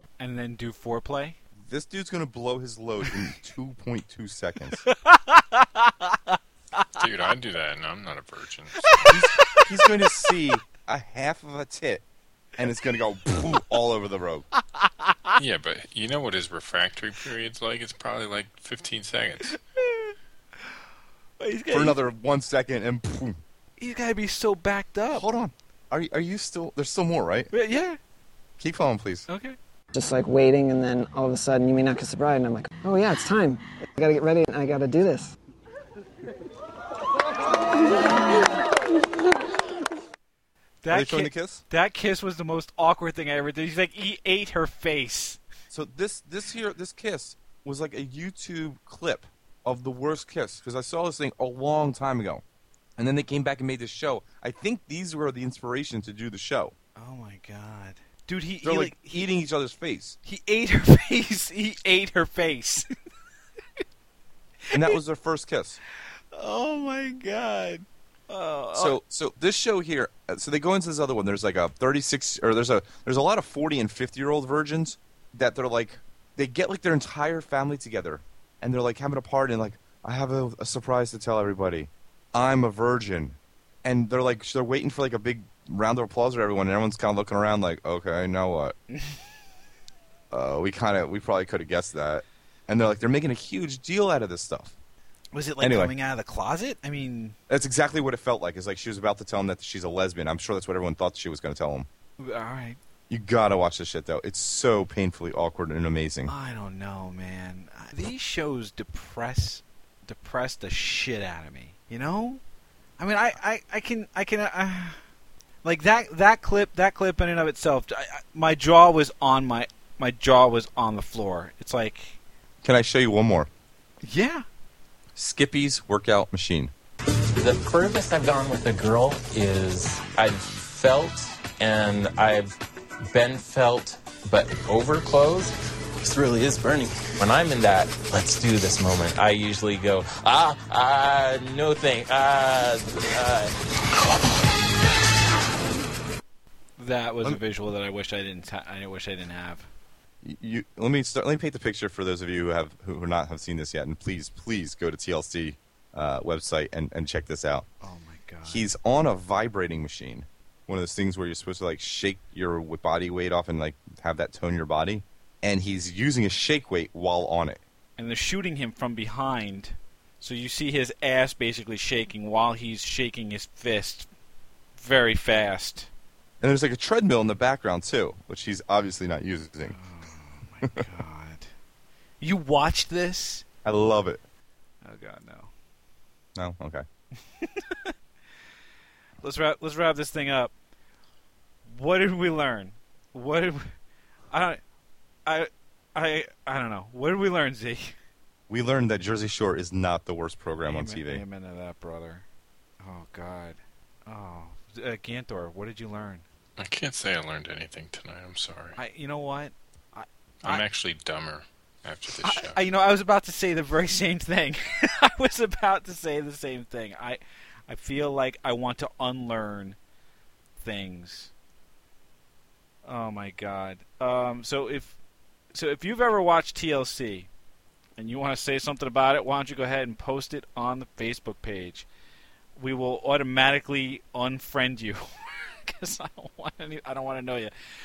And then do foreplay. This dude's gonna blow his load in 2.2 seconds. Dude, I do that and I'm not a virgin. He's, he's going to see a half of a tit, and it's gonna go boom, all over the robe. yeah, but you know what his refractory period's like? It's probably like 15 seconds. He's For another one second, and boom. he's got to be so backed up. Hold on. Are you- are you still? There's still more, right? But yeah. Keep going, please. Okay. Just like waiting, and then all of a sudden you may not kiss a bride, and I'm like, oh, yeah, it's time. I gotta get ready and I gotta do this. Are That they showing ki- the kiss? That kiss was the most awkward thing I ever did. He's like, he ate her face. So this this here this kiss was like a YouTube clip of the worst kiss because I saw this thing a long time ago, and then they came back and made this show. I think these were the inspiration to do the show. Oh my god. Dude, he he, They're like like, eating each other's face, he ate her face. He ate her face. and that was their first kiss. oh my god. Oh, So so this show here, uh, so they go into this other one. There's like a 36 or there's a there's a lot of 40 and 50 year old virgins that they're like they get like their entire family together and they're like having a party and like I have a, a surprise to tell everybody. I'm a virgin. And they're like they're waiting for like a big round of applause for everyone and everyone's kind of looking around like, "Okay, now what?" uh, we kind of we probably could have guessed that. And they're like they're making a huge deal out of this stuff. was it like anyway. coming out of the closet? I mean, That's exactly what it felt like. It's like she was about to tell him that she's a lesbian. I'm sure that's what everyone thought she was going to tell him. all right. You gotta watch this shit though. It's so painfully awkward and amazing. I don't know, man. I- These shows depress depress the shit out of me. You know? I mean, I I, I can I can uh, like that that clip that clip in and of itself. I, I, my jaw was on my my jaw was on the floor. It's like Can I show you one more? yeah. Skippy's workout machine. The furthest I've gone with a girl is I've felt and I've been felt, but over clothes. This really is burning. When I'm in that let's do this moment, I usually go, ah, ah, no thing, ah, ah. That was a visual that I wish I didn't ha- I wish I didn't have. Y- You, let me start, let me paint the picture for those of you who have who are not have seen this yet. And please, please go to TLC uh, website and, and check this out. Oh my god. He's on a vibrating machine, one of those things where you're supposed to like shake your w- body weight off and like have that tone your body. And he's using a shake weight while on it. and they're shooting him from behind. So you see his ass basically shaking while he's shaking his fist very fast. And there's like a treadmill in the background too, which he's obviously not using. My God. You watched this? I love it. Oh God, no. No, okay. Let's wrap. Let's wrap this thing up. What did we learn? What did we, I don't. I. I. I don't know. What did we learn, Zeke? We learned that Jersey Shore is not the worst program on Amen- TV. Amen to that, brother. Oh God. Oh, uh, Gantor, what did you learn? I can't say I learned anything tonight. I'm sorry. I. You know what? I'm I- actually dumber after this show. I, I, you know, I was about to say the very same thing. I was about to say the same thing. I, I feel like I want to unlearn things. Oh my god. Um, so if, so if you've ever watched TLC, and you want to say something about it, why don't you go ahead and post it on the Facebook page? We will automatically unfriend you because I don't want any. I don't want to know you